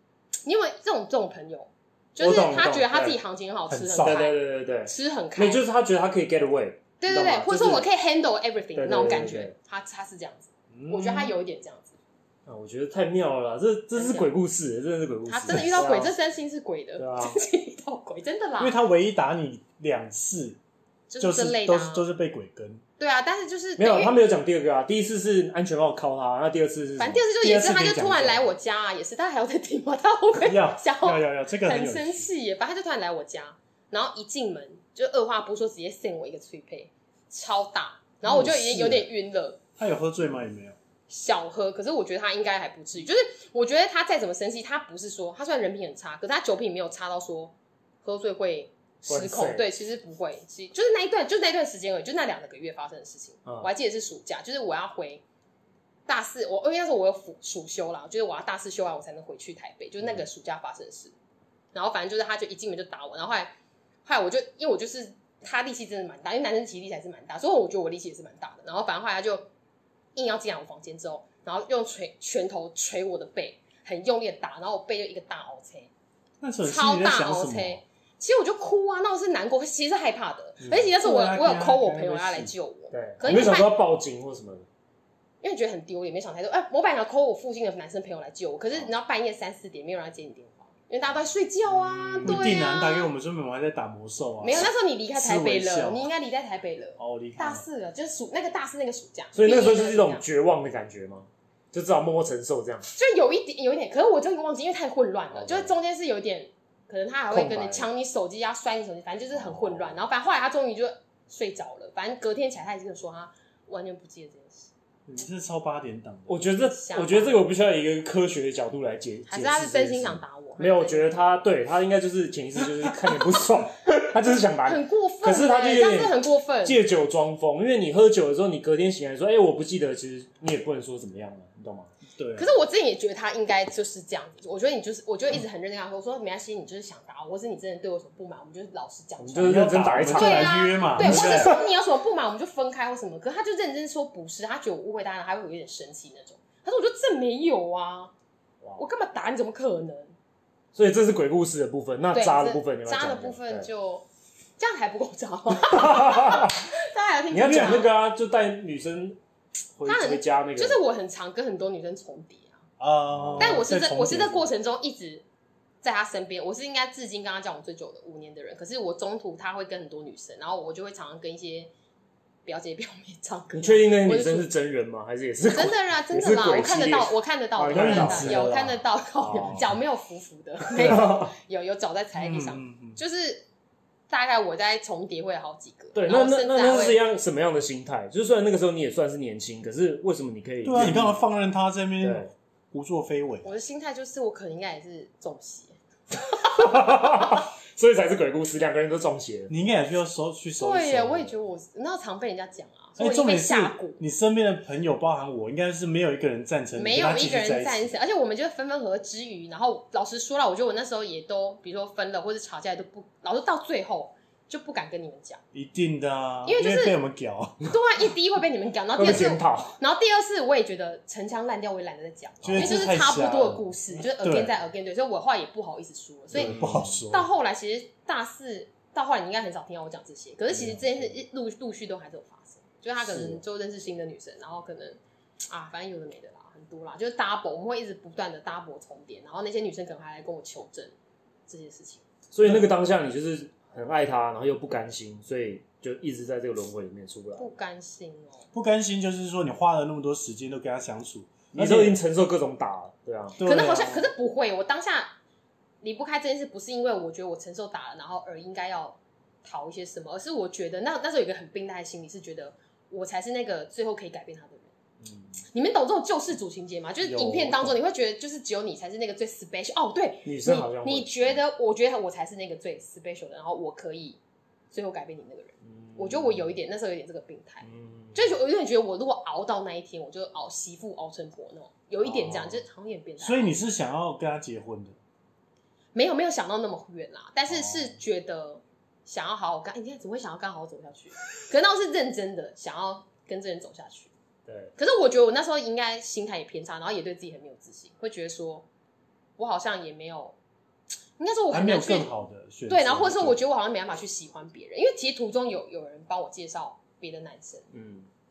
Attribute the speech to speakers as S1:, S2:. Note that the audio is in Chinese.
S1: 你有没有这种这种朋友，就
S2: 我
S1: 是
S2: 懂
S1: 他
S2: 懂
S1: 觉得他
S2: 对
S1: 自己行情很好，
S3: 很
S1: 哦吃
S3: 少
S1: 很
S2: 对对
S1: 开，
S2: 对对对，
S1: 吃很开，
S2: 那就是他觉得他可以 get away，
S1: 对
S2: 你
S1: 对
S2: 懂
S1: 对，
S2: 吗
S1: 或者
S2: 就
S1: 说
S2: 是
S1: 我可以 handle everything
S2: 对对
S1: 那种
S2: 对
S1: 感
S2: 对
S1: 觉
S2: 对，
S1: 他他是这样子，
S3: 嗯
S1: 我觉得他有一点这样子，
S2: 啊，我觉得太妙了啦，这这是鬼故
S3: 欸
S2: 事，真的是鬼故事。
S1: 他真的遇到鬼，
S3: 是啊
S1: 这身心是鬼的
S3: 对，啊
S1: 真心遇到鬼，真的啦
S3: 因为，他唯一打你两次，
S1: 就是这类的
S3: 都是都
S1: 啊，
S3: 是被鬼跟，
S1: 对啊，但是就是
S2: 没有，
S1: 对
S2: 他没有讲第二个啊。第一次是安全帽铐他，那第二次是什么
S1: 反正第二次就也
S3: 第二
S1: 是，
S3: 次
S1: 他
S3: 可以
S1: 就
S3: 讲
S1: 突然
S3: 一下
S1: 来我家啊，也是，他还要再听吗？他会不会
S3: 要
S1: 想
S3: 要要要，这个
S1: 很
S3: 有
S1: 生
S3: 趣，
S1: 气耶，反正他就突然来我家，然后一进门就二话不说直接扇我一个脆胚，超大，然后我就已经有点晕了。
S3: 他有喝醉吗？也没有，
S1: 小喝，可是我觉得他应该还不至于。就是我觉得他再怎么生气，他不是说他虽然人品很差，可是他酒品没有差到说喝醉会失
S2: 会
S1: 控。
S2: 醉
S1: 对，其实不会，其就是那一段，就那一段时间而已，就那两个月发生的事情。
S2: 嗯
S1: 我还记得是暑假，就是我要回大四，我因为那时候我有暑暑休啦，就是我要大四休完我才能回去台北，就是那个暑假发生的事。然后反正就是他就一进门就打我，然后后来后来我就因为我就是他力气真的蛮大，因为男生其实力气还是蛮大，所以我觉得我力气也是蛮大的。然后反正后来他就硬要进来我房间之后，然后用锤拳头捶我的背，很用力的打，然后我背就一个大凹车。
S3: 那时候你心
S1: 超
S3: 里在
S1: 大哦
S3: 想什
S1: OK
S3: 么？。
S1: 其实我就哭啊，那我是难过，其实是害怕的
S3: 嗯。
S1: 而且其实是我
S3: 对啊
S1: 我有
S3: 对啊
S1: call 我
S3: 对啊
S1: 朋友
S3: 没事
S1: 要来救我，
S2: 对，
S1: 可是
S2: 你没
S1: 你
S2: 想
S1: 看
S2: 说要报警或什么的？
S1: 因为觉得很丢脸，没想太多。哎，我本来想 call 我附近的男生朋友来救我，可是你知道半夜三四点没有人来接你电话，因为大家都在睡觉啊，
S2: 嗯
S3: 一
S1: 对
S3: 定
S1: 啊。
S3: 男打给我们说，我们还在打魔兽啊，
S1: 没有，那时候你离开台北
S3: 思维
S1: 了，
S3: 笑
S1: 你应该离开台北了，
S3: 哦，我离开
S1: 大
S3: 了，
S1: 四了，就是暑那个大四那个暑假，
S2: 所以那个时候就
S1: 毕
S2: 是一
S1: 业那个
S2: 种
S1: 暑假
S2: 绝望的感觉吗？就只好默默承受这样。
S1: 就有一点有一点，可是我真的忘记，因为太混乱了，
S2: 哦
S1: 就是中间是有点，可能他还会
S2: 空
S1: 跟你
S2: 白哦
S1: 抢你手机啊，摔你手机，反正就是很混乱。然后反正后来他终于就睡着了，反正隔天起来他已经说他完全不记得这件事，
S3: 你是超八点档的，
S2: 我觉得
S1: 想
S2: 这，
S1: 法
S2: 我觉得这个我必须要以一个科学的角度来解解释。
S1: 还是他是真心想？打我？
S2: 没有，我
S1: 得
S2: 觉得他对他应该就是潜意识就是看你不爽， 他就是想把你
S1: 很过分欸、
S2: 可是他就有
S1: 这
S2: 点
S1: 样子很过分。
S2: 借酒装疯，因为你喝酒的时候，你隔天醒来说：“哎、我不记得。”其实你也不能说怎么样了，你懂吗？
S3: 对啊，
S1: 可是我自己也觉得他应该就是这样子，我觉得你就是，我就一直很认真跟他说，我说没关系，你就是想打我，或是你真的对我有什么不满，我们就老实讲
S2: 我们
S1: 出来。
S2: 就是认真打一场
S3: 我。们
S1: 对
S3: 就
S1: 啊
S3: 来约嘛，
S1: 对，
S3: 不
S1: 或者说你有什么不满，我们就分开或什么。可是他就认真说不是，他觉得我误会他了，他会有点生气那种。他说我就这没有啊，
S2: 哇
S1: 我干嘛打你？怎么可能？
S2: 所以这是鬼故事的部分，那
S1: 对，
S2: 渣的
S1: 这
S2: 部分你要
S1: 渣
S2: 讲
S1: 的
S2: 一下
S1: 部分
S2: 对
S1: 就这样还不够 渣吗？大家还要听
S2: 你要
S1: 渣
S2: 讲那个啊，就带女生回
S1: 他很
S2: 回家那个，哦
S1: 就是我很常跟很多女生重叠啊，
S3: 啊，
S1: 但我是
S3: 在
S1: 在
S3: 重
S1: 我是
S3: 叠
S1: 在过程中一直。在他身边，我是应该至今跟他交往最久的五年的人，可是我中途他会跟很多女生，然后我就会常常跟一些表姐表妹唱歌。
S2: 你确定那个
S1: 我
S2: 女
S1: 就
S2: 生
S1: 说
S2: 是真人吗？还是也是
S1: 真的啦，真的
S2: 也
S1: 啦，
S2: 是鬼
S1: 我看得
S2: 系
S1: 到，
S2: 列
S1: 我看得到，
S2: 哦
S1: 我
S2: 你
S1: 看得
S3: 看
S1: 到
S3: 得，到
S1: 有看得到，
S2: 哦
S1: 脚 没有浮浮 的，没有，有有脚在踩在地上，
S3: 嗯嗯嗯
S1: 就是大概我在重叠会有好几个，
S2: 对，
S1: 然后
S2: 那那
S1: 甚
S2: 那
S1: 至还
S2: 那是一
S1: 会
S2: 样什么样的心态？就是虽然那个时候你也算是年轻，可是为什么你可以？
S3: 对啊，你干嘛？放任他在那
S2: 对
S3: 边，胡作非为？啊
S1: 我的心态就是我可能应该也是中邪，
S2: 所以才是鬼故事，两个人都撞邪了。
S3: 你应该也需要收去收一收。
S1: 对耶，我也觉得我是那常被人家讲啊，所
S3: 哎，
S1: 以我就
S3: 重
S1: 被
S3: 点是
S1: 下蛊。
S3: 你身边的朋友，包含我，应该是没有一个人赞成你嗯
S1: 没
S3: 跟
S1: 有
S3: 他继
S1: 一
S3: 续
S1: 个
S3: 在
S1: 人
S3: 一
S1: 赞
S3: 起
S1: 成，而且我们就是分分合合之余，然后老实说了，我觉得我那时候也都，比如说分了或者吵架都不，老是到最后就不敢跟你们讲，
S3: 一定的啊，
S1: 因为就是
S3: 被我们屌，
S1: 对啊，一第一会被你们讲，然后
S2: 会
S1: 第
S2: 被
S1: 二次
S2: 检讨，
S1: 然后第二次我也觉得陈腔滥调，我也懒得再讲，
S3: 觉
S1: 因
S3: 得
S1: 为就
S3: 这
S1: 是
S3: 太
S1: 差不
S3: 瞎
S1: 多的
S3: 了
S1: 故事，就是耳
S3: 对
S1: 边在耳边对，所以我话也不好意思说了。所以
S3: 对不好说。
S1: 到后来，其实大四到后来，你应该很少听到我讲这些。可是其实这件事一陆陆续都还是有发生，就是他可
S2: 是
S1: 能就认识新的女生，然后可能啊，反正有的没的啦，很多啦，就是 double，我们会一直不断的 double 重叠，然后那些女生可能还来跟我求证这些事情。
S2: 所以那个当下你就是很爱他，然后又不甘心，所以就一直在这个轮回里面出不来。
S1: 不甘心哦，
S3: 不甘心，就是说你花了那么多时间都跟他相处，
S2: 你都已经承受各种打了，对啊，
S3: 对啊
S1: 可能好像，可是不会，我当下离不开这件事，不是因为我觉得我承受打了，然后而应该要逃一些什么，而是我觉得那那时候有一个很病态的心理，是觉得我才是那个最后可以改变他的人。
S2: 嗯
S1: 你们懂这种救世主情节吗？就是
S2: 有
S1: 影片当中，你会觉得就是只有你才是那个最 special。哦，对，
S3: 女生好像会
S1: 你你觉得，我觉得我才是那个最 special 的，然后我可以最后改变你那个人。
S2: 嗯
S1: 我觉得我有一点那时候有点这个病态，就是我有点觉得我如果熬到那一天，我就熬媳妇熬成婆那种，有一点这样，
S3: 哦
S1: 就是好像有点变态。
S3: 所以你是想要跟他结婚的？
S1: 没有没有想到那么远啦，但是
S3: 哦
S1: 是觉得想要好好干，哎你看怎么会想要刚好好走下去？可是那我是认真的想要跟这人走下去。
S2: 对，
S1: 可是我觉得我那时候应该心态也偏差，然后也对自己很没有自信，会觉得说我好像也没有，应该说我
S3: 还
S1: 很
S3: 没有
S1: 难去
S3: 更好的选择？
S1: 对，然后或者说我觉得我好像没办法去喜欢别人，因为其实途中有有人帮我介绍别的男生，
S2: 嗯，